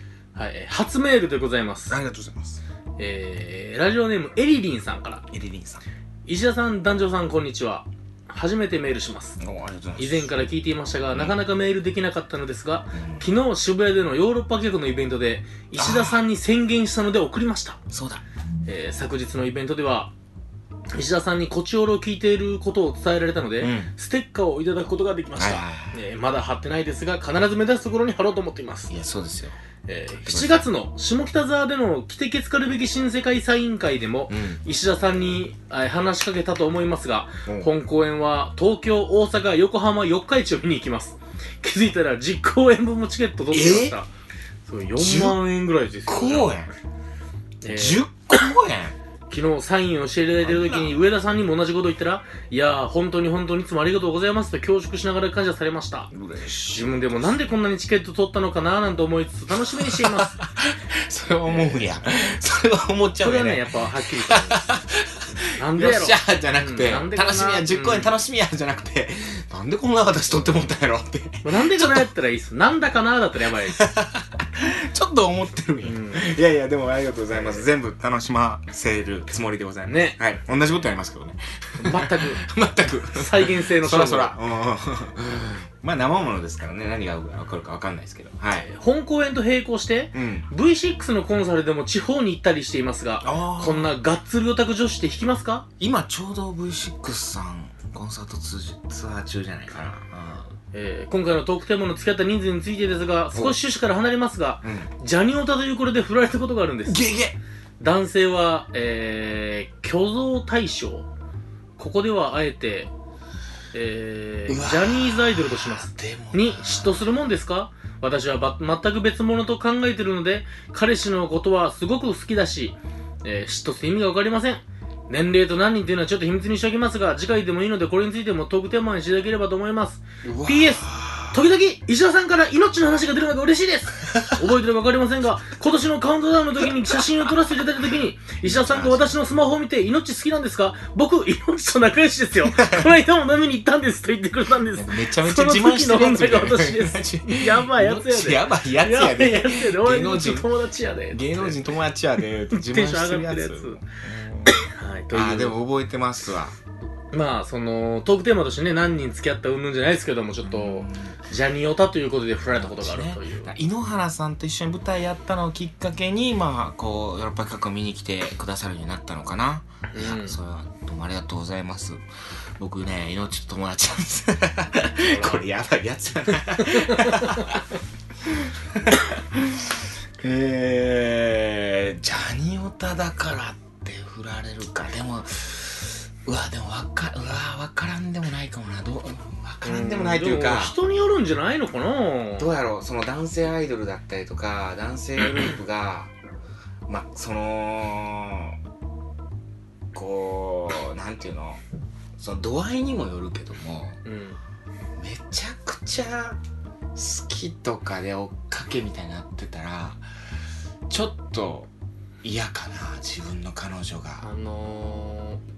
はいえー初メールでございますありがとうございますえー、ラジオネームエリリンさんからエリリンさん石田さん団長さんこんにちは初めてメールしますおありがとうございます以前から聞いていましたが、うんなかなかメールできなかったのですがうん昨日渋谷でのヨーロッパ客のイベントで石田さんに宣言したので送りました、そうだえー昨日のイベントでは石田さんにコチオロを聞いていることを伝えられたので、うんステッカーをいただくことができました、はいえーまだ貼ってないですが必ず目指すところに貼ろうと思っていますい、やそうですよえー7月の下北沢での「来てけつかるべき新世界祭委員会」でもうん石田さんにえー話しかけたと思いますがほん本公演は東京大阪横浜四日市を見に行きます気づいたら10公演分もチケット取ってましたそう4万円ぐらいですよ、公演えー10公演昨日サインをしていただいてる時に上田さんにも同じこと言ったら「いやー本当に本当にいつもありがとうございます」と恐縮しながら感謝されました嬉し自い分でもなんでこんなにチケット取ったのかなーなんて思いつつ楽しみにしていますそれは思うやんそれは思っちゃそうれはやねやねっぱはっきりと思い ますなんでよっやろしゃーじゃなくてうんなんでかな楽しみや10公演楽しみやじゃなくてなんでこんな私撮ってもったんやろってまあなんでかなやったらいいっすなんだかなーだったらやばいです、ちょっと思ってるんうやんいやいやでもありがとうございます全部楽しませるつもりでございますねはい同じことやりますけどね全く全 く再現性のそ勝ら負そらうんまあ生ものですからね何が起こるか分かんないですけどはい本公演と並行してうん V6 のコンサルでも地方に行ったりしていますがあーこんながっつりオタク女子って弾きますか今ちょうど V6 さんコンサート通じツアー中じゃないかなえー今回のトークテーマの付き合った人数についてですが少し趣旨から離れますがうん、うん、ジャニオタというこれで振られたことがあるんですゲゲ男性はえー、虚像大賞ここではあえてえー、ジうわャニーズアイドルとしますでもに嫉妬するもんですか私はば全く別物と考えてるので彼氏のことはすごく好きだし、えー嫉妬する意味が分かりません年齢と何人というのはちょっと秘密にしておきますが次回でもいいのでこれについてもトークテーマにしていただければと思いますうわ PS 時々石田さんから命の話が出るのが嬉しいです覚えてるか分かりませんが今年のカウントダウンの時に写真を撮らせていただいた時に石田さんと私のスマホを見て命好きなんですか僕命と仲良しですよこの間も飲みに行ったんですと言ってくれたんですなんかめちゃめちゃ自慢してるやつみたいなその時の女が私やばいやつやでやばいやつや やべえやでつやで俺芸の能人友達やで芸能人友達やでって自慢してるやテンション上がってるやつつうんはいというあーでも覚えてますわまあそのトークテーマとしてね何人付き合ったうんぬんじゃないですけどもちょっと、うんジャニオタということで振られたことがあるという、ね井ノ原さんと一緒に舞台やったのをきっかけにまあこうヨーロッパ企画を見に来てくださるようになったのかな、うんいやそれはどうもありがとうございます僕ね命と友達なんです これやばいやつだな えー、ジャニオタだからって振られるかでもうわでもわかうわわからんでもないかもなどうわからんでもないというか、でも人によるんじゃないのかなどうやろうその男性アイドルだったりとか男性グループがまあそのこうなんていうのその度合いにもよるけどもうんめちゃくちゃ好きとかで追っかけみたいになってたらちょっと嫌かな自分の彼女あが。の